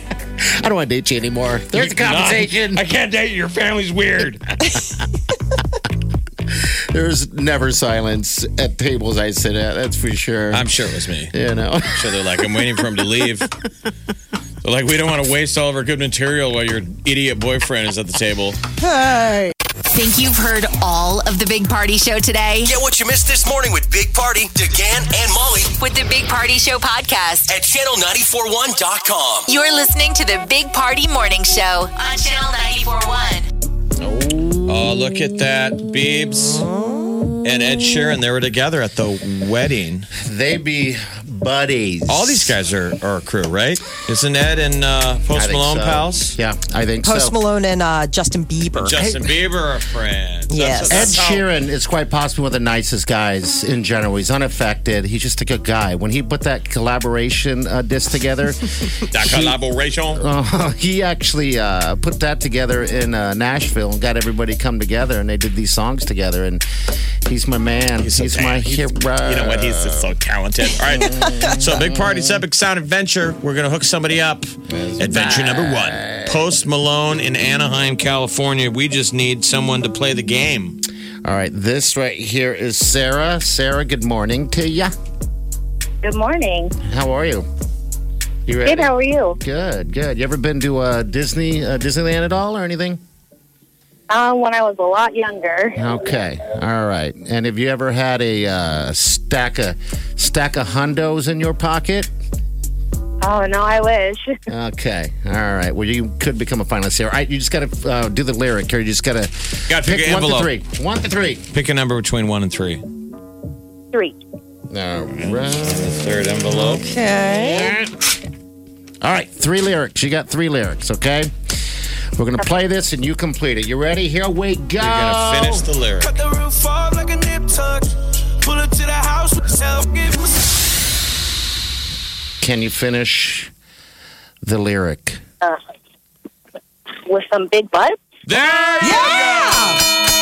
I don't want to date you anymore. There's a You're not- compensation. I can't date you. Your family's weird. There's never silence at tables I sit at. That's for sure. I'm sure it was me. you know. So they're like, I'm waiting for him to leave. They're like, we don't want to waste all of our good material while your idiot boyfriend is at the table. Hey. Think you've heard all of the Big Party Show today? Get what you missed this morning with Big Party, DeGan, and Molly With the Big Party Show podcast, at channel941.com. you're listening to the Big Party Morning Show on Channel 941. Oh, look at that. Biebs and Ed Sheeran, they were together at the wedding. They be buddies. All these guys are, are a crew, right? Isn't Ed and uh, I Post think Malone so. pals? Yeah, I think Post so. Malone and uh, Justin Bieber. Justin Bieber are friends. Yes. That's- Ed that's how- Sheeran is quite possibly one of the nicest guys in general. He's unaffected. He's just a good guy. When he put that collaboration uh, disc together, That collaboration. uh, he actually uh, put that together in uh, Nashville and got everybody come together, and they did these songs together. And he's my man. He's, so my bad. He's- hero. You know what? He's just so talented. All right. so, Big Party's Epic Sound Adventure. We're going to hook somebody up. Adventure number one Post Malone in Anaheim, California. We just need someone to play the game. All right, this right here is Sarah. Sarah, good morning to ya. Good morning. How are you? You ready? Good, how are you? Good, good. You ever been to uh, Disney, uh, Disneyland at all, or anything? Um, when I was a lot younger, Okay, all right. And have you ever had a uh, stack of stack of hundos in your pocket? oh no, I wish. Okay, all right. Well, you could become a finalist here. All right, you just got to uh, do the lyric here. You just got to Got to pick pick an one envelope. to three. One to three. Pick a number between one and three. Three. All right. The third envelope. Okay. All right, three lyrics. You got three lyrics. Okay. We're gonna play this and you complete it. You ready? Here we go. You're going to finish the lyric. Oh. Cut the roof off like a nip tuck. Pull up to the house with self give Can you finish the lyric? Uh, with some big butts. There you